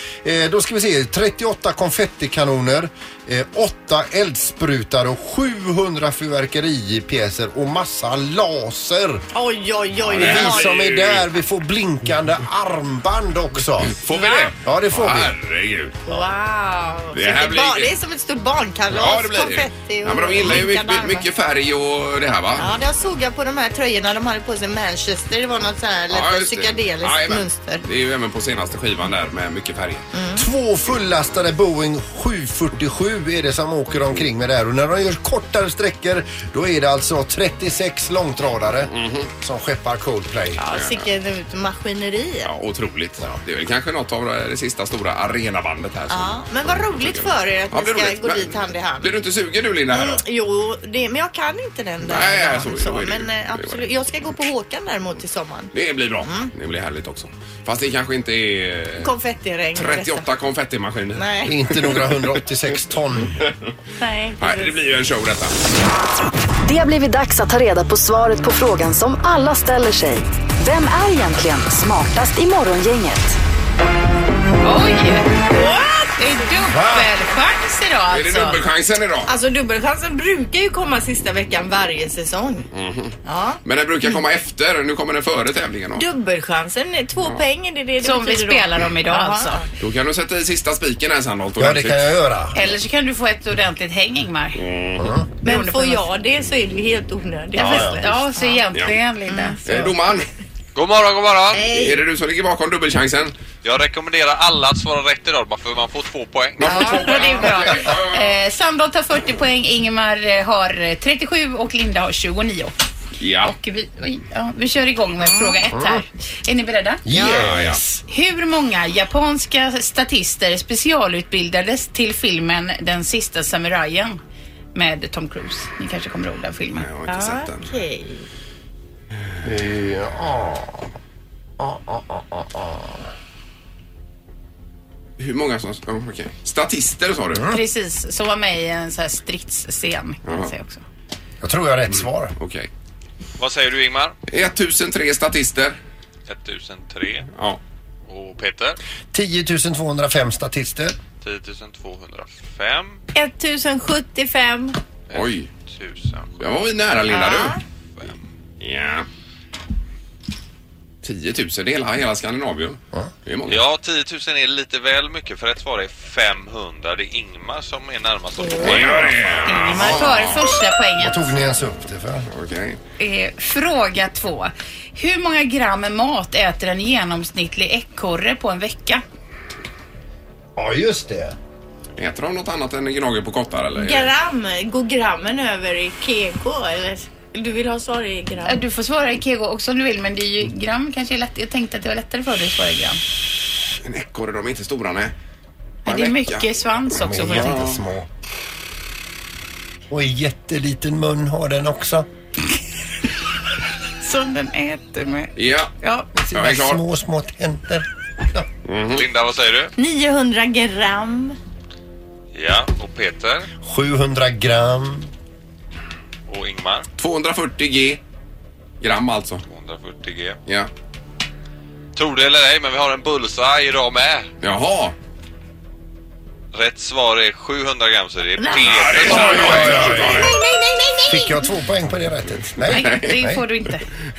Eh, då ska vi se, 38 konfettikanoner, eh, 8 eldsprutar och 700 fyrverkeripjäser och massa laser. Oj, oj, oj. det Vi Ja, som är ju- där, vi får blinkande armband också. Får vi det? Ja, det får vi. Herregud. Wow. Det Så här det, blir- bara, det är som ett stort barnkalas. Ja, det blir det. konfetti och Ja, men de gillar ju olika mycket, larver. mycket färg och det här va? Ja, det såg jag på de här tröjorna de hade på sig. Manchester, det var något sånt här Ja, lite just det. psykedeliskt Jajamän. mönster. Mm. Det är ju även på senaste skivan där med mycket färger. Två fullastade Boeing 747 är det som åker omkring med det här och när de gör kortare sträckor då är det alltså 36 långtradare som skeppar Coldplay. Ja, sicket maskineri. Ja, otroligt. Det är väl kanske något av eh, det sista stora arenabandet här. som- Ja, men vad roligt för er att Ja, ni det är ska roligt. gå Men- dit hand i hand. Mm. Blir du inte sugen nu Linda? Här då? Jo, det, men jag kan inte den där. Nej, dagen, så är det så, ju. men Det är eh, absolut. det. Jag ska gå på Håkan däremot till sommaren. Det blir bra. Mm. Det blir härligt också. Fast det kanske inte är eh, Konfettiregn. 38 konfettimaskiner. Nej. Inte några 186 ton. Nej. Nej, det blir ju en show detta. Det har blivit dags att ta reda på svaret på frågan som alla ställer sig. Vem är egentligen smartast i morgongänget? Oj! What? Det är dubbelchans idag Är det alltså. dubbelchansen idag? Alltså dubbelchansen brukar ju komma sista veckan varje säsong. Ja. Men den Mm. brukar komma efter. Nu kommer den före tävlingen. Då. Dubbelchansen, är två poäng är det det Som vi betyder då? spelar om idag Jaha. alltså. då kan du sätta i sista spiken här Sandholt. Ja, det kan jag göra. Eller så kan du få ett ordentligt häng Ingmar. Mm. Men får jag det så är det ju helt onödigt. Ja, Ja, ja, så egentligen Linda. Eh, Domaren, God morgon, god morgon. är det du som ligger bakom dubbelchansen? Jag rekommenderar alla att svara rätt idag, bara för man får två poäng. Ja, det är bra. Eh, Sandholt tar 40 poäng, Ingemar eh, har eh, 37 och Linda har 29. Ja. Och vi, oj, ja, vi kör igång med fråga ett här. Är ni beredda? Ja, ja. Hur många japanska statister specialutbildades till filmen Den sista samurajen med Tom Cruise? Ni kanske kommer ihåg den filmen. Jag har inte sett den. Okej. Hur många som... Oh, okay. Statister sa du? Okej. Precis, som var med i en sån här stridsscen kan man säga också. Jag tror jag har rätt svar. Vad säger du Ingmar? 1003 statister. 1003. Ja. Och Peter? 10 205 statister. 10 205. 1075. Oj. 1007. Jag var ju nära Linda Ja. du. Ja. 10 000, det är hela, hela Skandinavien. Det är många. Ja, 10 000 är lite väl mycket för ett svar är 500. Det är Ingmar som är närmast att få Det poäng. gör det. Ingemar tar första poängen. Vad tog ni ens upp det för? Okej. Eh, fråga två. Hur många gram mat äter en genomsnittlig ekorre på en vecka? Ja, just det. Äter de något annat än gnager på kottar eller? Gram, går grammen över i kg eller? Du vill ha svar i gram? Eh, Du får svara i kego också om du vill, men det är ju gram kanske är lätt. Jag tänkte att det var lättare för dig att svara i gram. En ekorre, de är inte stora nej. Men det är mycket svans också. Får jag tänka. Inte små. Och en jätteliten mun har den också. Som den äter med. Ja. Ja, Jag är klar. Små, små tänder. Linda, vad säger du? 900 gram. Ja, och Peter? 700 gram. Och Ingmar? 240 g. Gram alltså. 240 g. Ja. Tror det eller ej, men vi har en bullseye idag med. Jaha. Rätt svar är 700 gram, så det är Det Peter är som sant. Fick jag två poäng på det rättet? Nej. Nej, det får du inte.